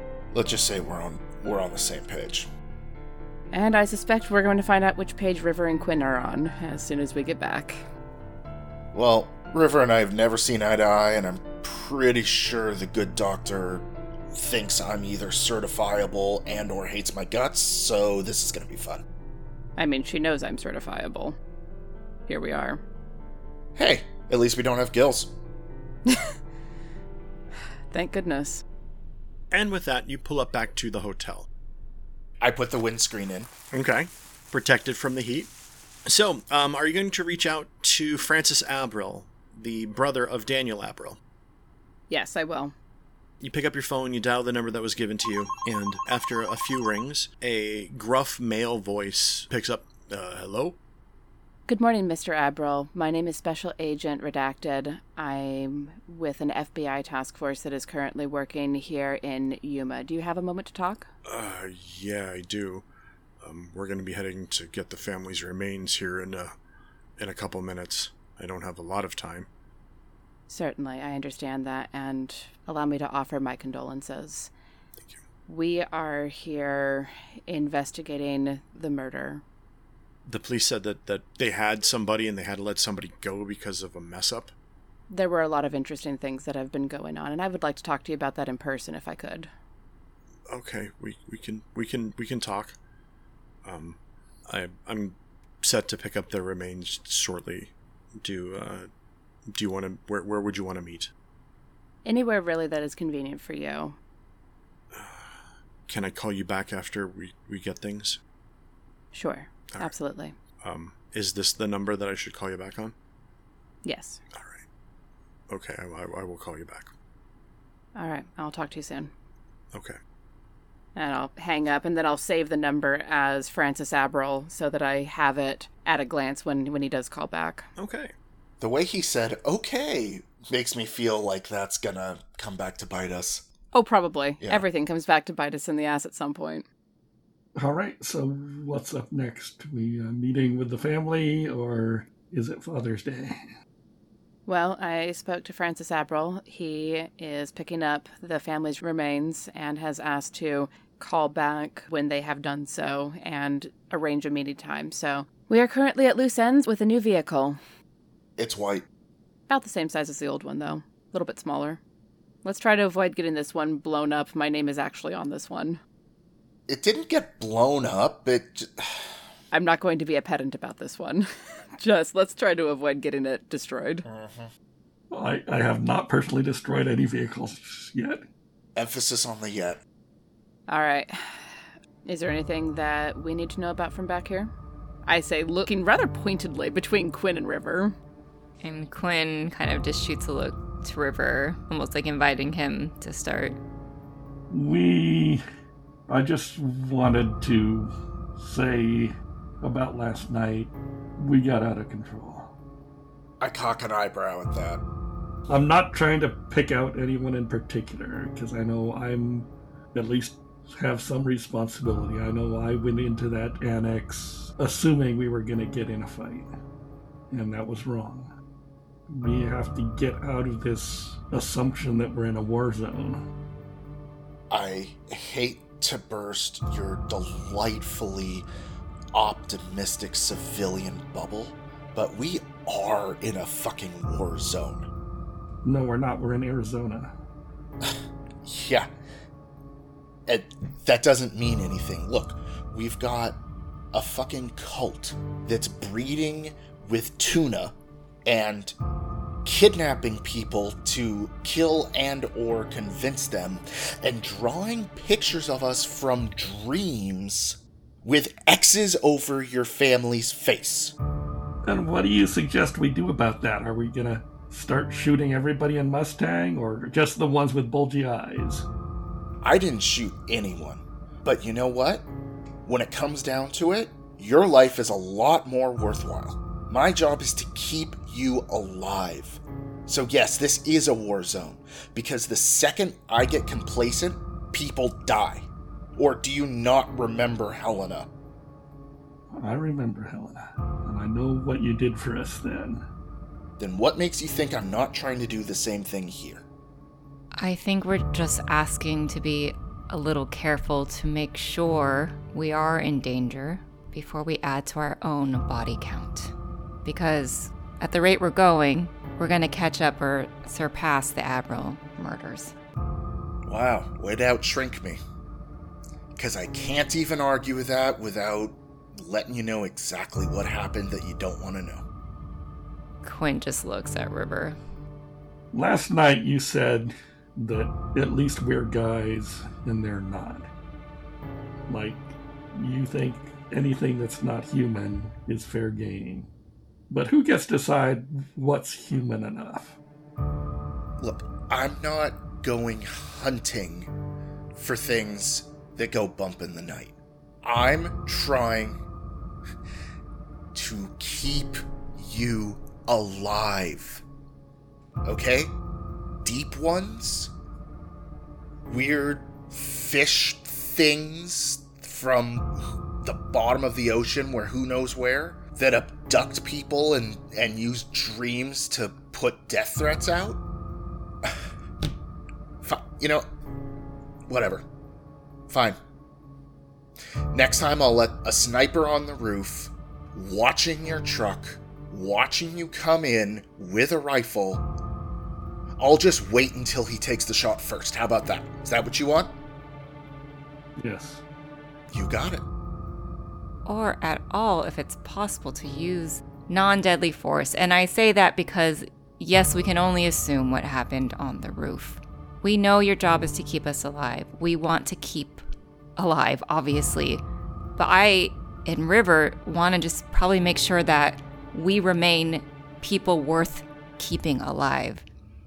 Let's just say we're on we're on the same page. And I suspect we're going to find out which page River and Quinn are on as soon as we get back. Well, River and I have never seen eye to eye, and I'm pretty sure the good doctor thinks I'm either certifiable and or hates my guts, so this is gonna be fun. I mean, she knows I'm certifiable. Here we are. Hey, at least we don't have gills. Thank goodness. And with that, you pull up back to the hotel. I put the windscreen in. Okay. Protected from the heat. So, um, are you going to reach out to Francis Abril, the brother of Daniel Abril? Yes, I will. You pick up your phone, you dial the number that was given to you, and after a few rings, a gruff male voice picks up, uh, hello? Good morning, Mr. Abril. My name is Special Agent Redacted. I'm with an FBI task force that is currently working here in Yuma. Do you have a moment to talk? Uh, yeah, I do. Um, we're going to be heading to get the family's remains here in a, in a couple minutes. I don't have a lot of time. Certainly, I understand that, and allow me to offer my condolences. Thank you. We are here investigating the murder. The police said that, that they had somebody and they had to let somebody go because of a mess up. There were a lot of interesting things that have been going on, and I would like to talk to you about that in person if I could. Okay, we, we can we can we can talk. Um, I I'm set to pick up the remains shortly. Do uh, do you want to where where would you want to meet? Anywhere really that is convenient for you. Can I call you back after we we get things? Sure, All right. absolutely. Um, is this the number that I should call you back on? Yes. All right. Okay, I, I, I will call you back. All right, I'll talk to you soon. Okay. And I'll hang up, and then I'll save the number as Francis Abril so that I have it at a glance when, when he does call back. Okay. The way he said "okay" makes me feel like that's gonna come back to bite us. Oh, probably. Yeah. Everything comes back to bite us in the ass at some point. All right, so what's up next? We uh, meeting with the family, or is it Father's Day? Well, I spoke to Francis Abril. He is picking up the family's remains and has asked to call back when they have done so and arrange a meeting time. So we are currently at loose ends with a new vehicle. It's white. About the same size as the old one, though. A little bit smaller. Let's try to avoid getting this one blown up. My name is actually on this one. It didn't get blown up. It. I'm not going to be a pedant about this one. Just let's try to avoid getting it destroyed. Mm-hmm. Well, I, I have not personally destroyed any vehicles yet. Emphasis on the yet. All right. Is there anything that we need to know about from back here? I say, looking rather pointedly between Quinn and River. And Quinn kind of just shoots a look to River, almost like inviting him to start. We. I just wanted to say about last night, we got out of control. I cock an eyebrow at that. I'm not trying to pick out anyone in particular because I know I'm at least have some responsibility. I know I went into that annex assuming we were going to get in a fight, and that was wrong. We have to get out of this assumption that we're in a war zone. I hate to burst your delightfully optimistic civilian bubble, but we are in a fucking war zone. No, we're not. We're in Arizona. Yeah. And that doesn't mean anything. Look, we've got a fucking cult that's breeding with tuna and kidnapping people to kill and or convince them and drawing pictures of us from dreams with X's over your family's face. And what do you suggest we do about that? Are we gonna start shooting everybody in Mustang, or just the ones with bulgy eyes? I didn't shoot anyone. But you know what? When it comes down to it, your life is a lot more worthwhile. My job is to keep you alive. So, yes, this is a war zone, because the second I get complacent, people die. Or do you not remember Helena? I remember Helena, and I know what you did for us then. Then what makes you think I'm not trying to do the same thing here? I think we're just asking to be a little careful to make sure we are in danger before we add to our own body count. Because at the rate we're going, we're going to catch up or surpass the Abril murders. Wow, way to outshrink me. Because I can't even argue with that without letting you know exactly what happened that you don't want to know. Quinn just looks at River. Last night you said that at least we're guys and they're not. Like, you think anything that's not human is fair game. But who gets to decide what's human enough? Look, I'm not going hunting for things that go bump in the night. I'm trying to keep you alive. Okay? Deep ones? Weird fish things from the bottom of the ocean where who knows where that abduct people and and use dreams to put death threats out? Fi- you know, whatever. Fine. Next time I'll let a sniper on the roof, watching your truck, watching you come in with a rifle. I'll just wait until he takes the shot first. How about that? Is that what you want? Yes. You got it. Or at all if it's possible to use non deadly force. And I say that because, yes, we can only assume what happened on the roof. We know your job is to keep us alive. We want to keep alive, obviously. But I and River want to just probably make sure that we remain people worth keeping alive.